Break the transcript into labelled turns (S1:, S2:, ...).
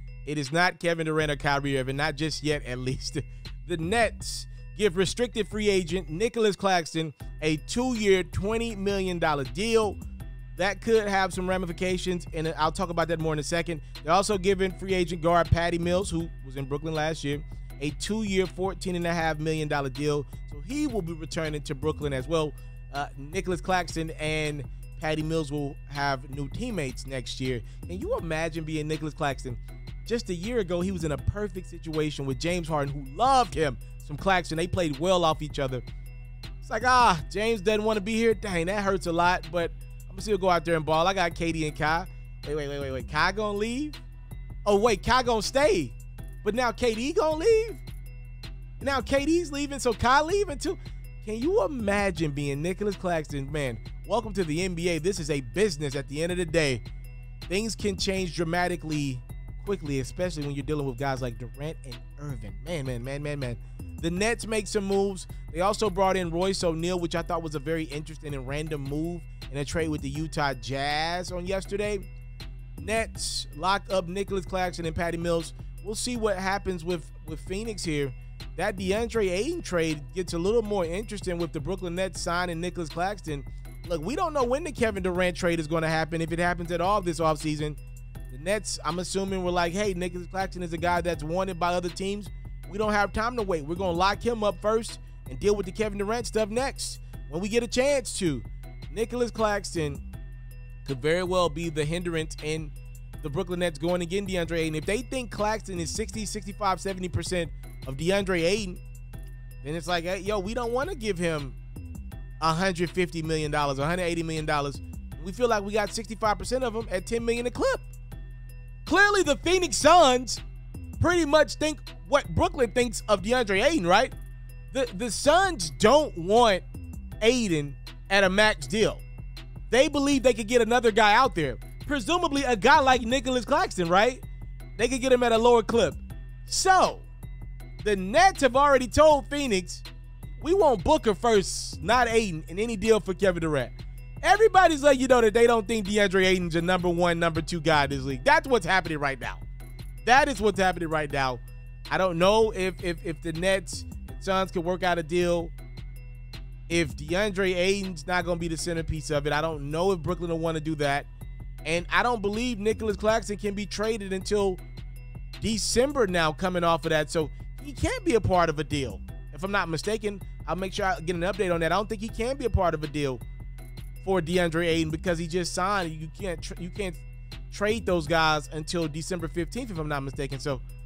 S1: It is not Kevin Durant or Kyrie Irving, not just yet at least. The Nets give restricted free agent Nicholas Claxton a two-year, $20 million deal. That could have some ramifications, and I'll talk about that more in a second. They're also giving free agent guard Patty Mills, who was in Brooklyn last year, a two-year, $14.5 million deal. So he will be returning to Brooklyn as well. Uh, Nicholas Claxton and Patty Mills will have new teammates next year. Can you imagine being Nicholas Claxton? Just a year ago, he was in a perfect situation with James Harden, who loved him. Some Claxton, they played well off each other. It's like, ah, James doesn't want to be here. Dang, that hurts a lot, but I'm gonna still go out there and ball. I got KD and Kai. Wait, wait, wait, wait, wait. Kai gonna leave? Oh, wait, Kai gonna stay. But now KD gonna leave? Now KD's leaving, so Kai leaving too. Can you imagine being Nicholas Claxton? Man, welcome to the NBA. This is a business at the end of the day. Things can change dramatically quickly, especially when you're dealing with guys like Durant and Irving. Man, man, man, man, man. The Nets make some moves. They also brought in Royce O'Neale, which I thought was a very interesting and random move in a trade with the Utah Jazz on yesterday. Nets lock up Nicholas Claxton and Patty Mills. We'll see what happens with, with Phoenix here that DeAndre Ayton trade gets a little more interesting with the Brooklyn Nets signing Nicholas Claxton. Look, we don't know when the Kevin Durant trade is going to happen, if it happens at all this offseason. The Nets, I'm assuming, were like, hey, Nicholas Claxton is a guy that's wanted by other teams. We don't have time to wait. We're going to lock him up first and deal with the Kevin Durant stuff next when we get a chance to. Nicholas Claxton could very well be the hindrance in the Brooklyn Nets going again DeAndre Ayton. If they think Claxton is 60, 65, 70% of DeAndre Ayton, then it's like, hey, yo, we don't want to give him $150 million, $180 million. We feel like we got 65% of them at 10 million a clip. Clearly, the Phoenix Suns pretty much think what Brooklyn thinks of DeAndre Ayton, right? The the Suns don't want Ayton at a max deal. They believe they could get another guy out there. Presumably a guy like Nicholas Claxton, right? They could get him at a lower clip. So, the Nets have already told Phoenix, we want Booker first, not Ayton, in any deal for Kevin Durant. Everybody's letting you know, that they don't think DeAndre Ayton's a number one, number two guy in this league. That's what's happening right now. That is what's happening right now. I don't know if if if the Nets and Suns can work out a deal. If DeAndre Ayton's not going to be the centerpiece of it, I don't know if Brooklyn will want to do that. And I don't believe Nicholas Claxton can be traded until December now coming off of that. So he can't be a part of a deal. If I'm not mistaken, I'll make sure I get an update on that. I don't think he can be a part of a deal for DeAndre Ayton because he just signed. You can't you can't trade those guys until December 15th, if I'm not mistaken. So